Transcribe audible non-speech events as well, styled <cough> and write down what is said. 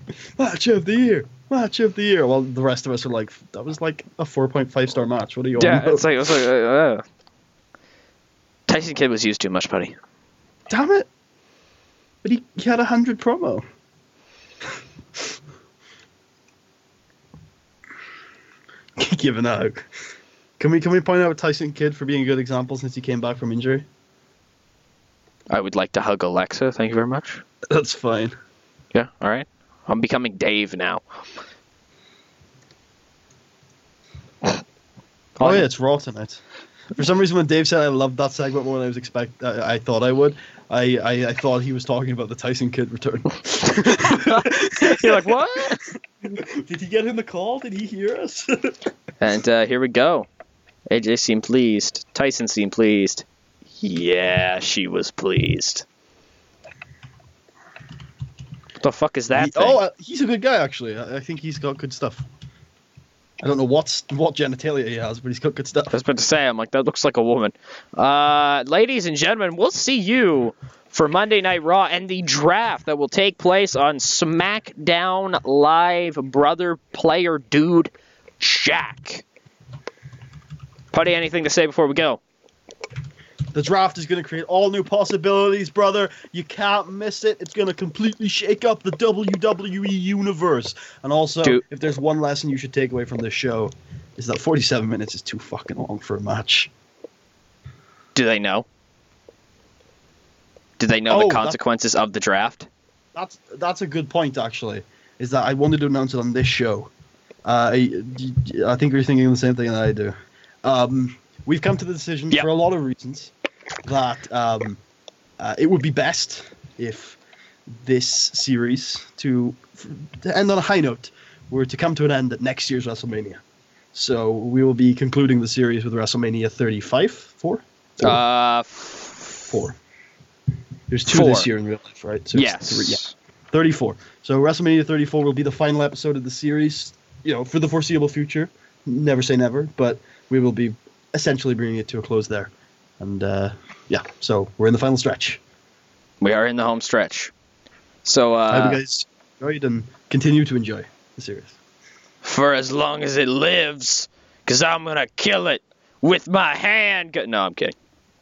match of the year. Match of the year. Well, the rest of us are like, that was like a 4.5 star match. What are you on Yeah, about? it's like it's like uh, uh. Tyson Kidd was used too much, buddy. Damn it. But he, he had a 100 promo. <laughs> Giving out. Can we can we point out Tyson Kidd for being a good example since he came back from injury? I would like to hug Alexa. Thank you very much. That's fine. Yeah, all right. I'm becoming Dave now. Oh yeah, it's Raw tonight. For some reason, when Dave said I loved that segment more than I was expect, I, I thought I would. I, I, I thought he was talking about the Tyson Kidd return. <laughs> You're like, what? Did he get in the call? Did he hear us? <laughs> And uh, here we go. AJ seemed pleased. Tyson seemed pleased. Yeah, she was pleased. What the fuck is that He- thing? oh, uh, he's a good guy actually. I, I think he's got good stuff. I don't know what's what genitalia he has, but he's got good stuff. I was about to say, I'm like, that looks like a woman. Uh, ladies and gentlemen, we'll see you for Monday Night Raw and the draft that will take place on SmackDown Live. Brother, player, dude, Jack. Puddy, anything to say before we go? The draft is going to create all new possibilities, brother. You can't miss it. It's going to completely shake up the WWE universe. And also, Dude. if there's one lesson you should take away from this show, is that 47 minutes is too fucking long for a match. Do they know? Do they know Oh, the consequences of the draft? That's that's a good point actually. Is that I wanted to announce it on this show. Uh, I, I think you're thinking the same thing that I do. Um, we've come to the decision Yeah. for a lot of reasons that um, uh, it would be best if this series to, to end on a high note were to come to an end at next year's WrestleMania. So we will be concluding the series with WrestleMania 35. Four. Four. Uh, Four. There's two four. this year in real life, right? So yes. three- yeah. 34. So WrestleMania 34 will be the final episode of the series, you know, for the foreseeable future. Never say never, but we will be essentially bringing it to a close there. And uh, yeah, so we're in the final stretch. We are in the home stretch. So, uh, I hope you guys enjoyed and continue to enjoy the series. for as long as it lives, because I'm going to kill it with my hand. No, I'm kidding.